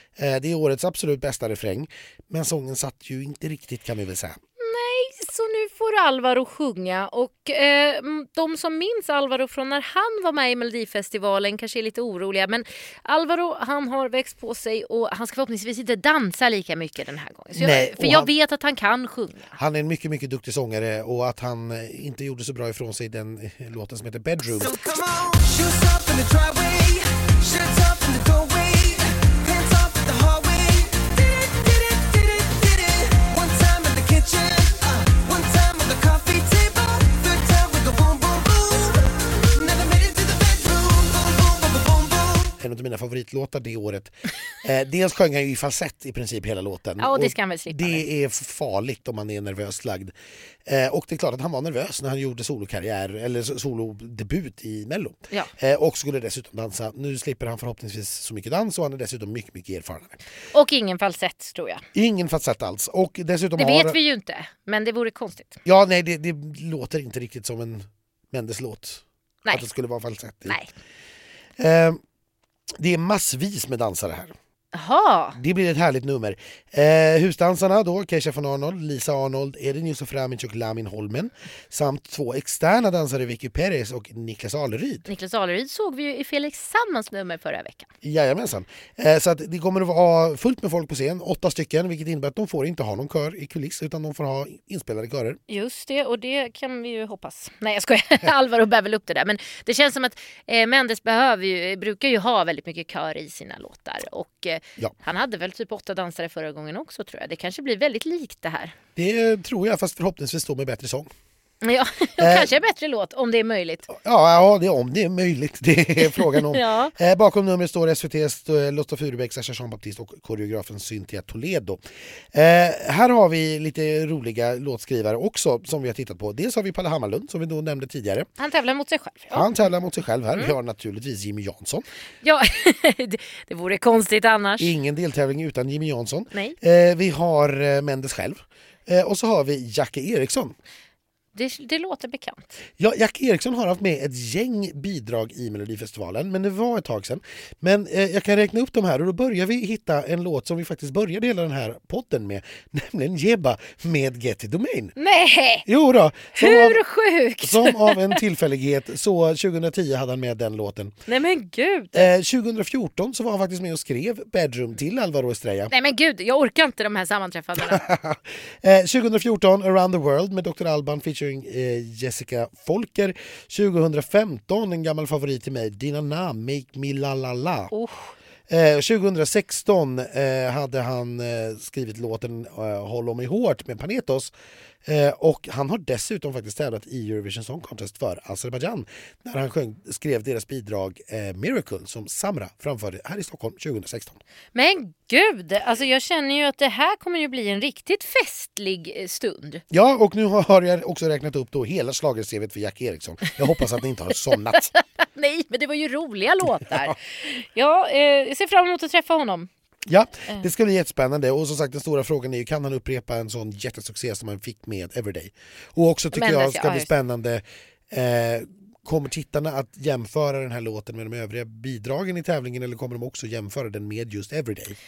Eh, det är årets absolut bästa refräng, men sången satt ju inte riktigt kan vi väl säga. Så nu får Alvaro sjunga och eh, m- de som minns Alvaro från när han var med i Melodifestivalen kanske är lite oroliga men Alvaro han har växt på sig och han ska förhoppningsvis inte dansa lika mycket den här gången. Så jag, Nej, för och jag han- vet att han kan sjunga. Han är en mycket, mycket duktig sångare och att han eh, inte gjorde så bra ifrån sig i den eh, låten som heter Bedroom. So come on, shoes off in the driveway, shirts off in the doorway, pants off in the hallway. Did it, did it, did it, did it. One time in the kitchen, uh, one time on the coffee table, third time with the boom, boom, boom. Never made it to the bedroom, boom, boom, boom, boom, boom. En av mina favoritlåtar det året. Eh, dels sjöng han ju i falsett i princip hela låten. Ja, och det ska han väl slippa Det är farligt om man är nervöst lagd. Eh, och det är klart att han var nervös när han gjorde solokarriär, eller so- solodebut i Mello. Ja. Eh, och skulle dessutom dansa. Nu slipper han förhoppningsvis så mycket dans och han är dessutom mycket, mycket erfarenare. Och ingen falsett tror jag. Ingen falsett alls. Och dessutom Det har... vet vi ju inte men det vore konstigt. Ja, nej, det, det låter inte riktigt som en Mendes-låt. Nej. Att det skulle vara falsett. i. Nej. Eh, det är massvis med dansare här. Jaha. Det blir ett härligt nummer. Eh, husdansarna då, Keisha von Arnold, Lisa Arnold, Edin Jusuframic och Lamin Holmen samt två externa dansare, Vicky Perez och Niklas Aleryd. Niklas Aleryd såg vi ju i Felix Sandmans nummer förra veckan. Jajamensan. Eh, så att det kommer att vara fullt med folk på scen, åtta stycken, vilket innebär att de får inte ha någon kör i kuliss utan de får ha inspelade körer. Just det, och det kan vi ju hoppas. Nej jag skojar, Alvaro bär väl upp det där. Men det känns som att eh, Mendes behöver ju, brukar ju ha väldigt mycket kör i sina låtar. Och eh, Ja. han hade väl typ åtta dansare förra gången också tror jag. Det kanske blir väldigt likt det här. Det tror jag, fast förhoppningsvis då med bättre sång. Ja, kanske en bättre låt om det är möjligt. Ja, ja det är om det är möjligt. Det är frågan om. Ja. Eh, bakom numret står SVTs eh, Lotta Furubäck, Sasha Jean Baptiste och koreografen Cynthia Toledo. Eh, här har vi lite roliga låtskrivare också som vi har tittat på. Dels har vi Palle Hammarlund som vi då nämnde tidigare. Han tävlar mot sig själv. Ja, Mm. Han tävlar mot sig själv här. Vi har naturligtvis Jimmy Jansson. ja det, det vore konstigt annars. Ingen deltävling utan Jimmy Jansson. Nej. Eh, vi har eh, Mendes själv. Eh, och så har vi Jackie Eriksson. Det, det låter bekant. Ja, Jack Eriksson har haft med ett gäng bidrag i Melodifestivalen, men det var ett tag sedan. Men eh, jag kan räkna upp de här och då börjar vi hitta en låt som vi faktiskt började hela den här podden med, nämligen Jebba med Get It Domain. Nej, Jo då, som hur av, sjukt? som av en tillfällighet så 2010 hade han med den låten. Nej men gud. Eh, 2014 så var han faktiskt med och skrev Bedroom till Alvaro Estrella. Nej men gud, jag orkar inte de här sammanträffandena. Eh, 2014 Around the World med Dr. Alban featuring eh, Jessica Folker. 2015 en gammal favorit till mig, Dina namn, Make Me La La La. Oh. Eh, 2016 eh, hade han eh, skrivit låten eh, Håll om mig hårt med Panetos. Eh, och han har dessutom faktiskt tävlat i Eurovision Song Contest för Azerbaijan när han sjöng, skrev deras bidrag eh, Miracle som Samra framförde här i Stockholm 2016. Men gud, alltså jag känner ju att det här kommer ju bli en riktigt festlig eh, stund. Ja, och nu har jag också räknat upp då hela schlager för Jack Eriksson. Jag hoppas att ni inte har somnat. Nej, men det var ju roliga låtar. Ja, eh, jag ser fram emot att träffa honom. Ja, det ska bli jättespännande. Och som sagt, den stora frågan är ju kan han upprepa en sån jättesuccé som han fick med Everyday? Och också tycker Men, jag alltså, ska ja, bli just. spännande eh, Kommer tittarna att jämföra den här låten med de övriga bidragen i tävlingen eller kommer de också jämföra den med just Everyday?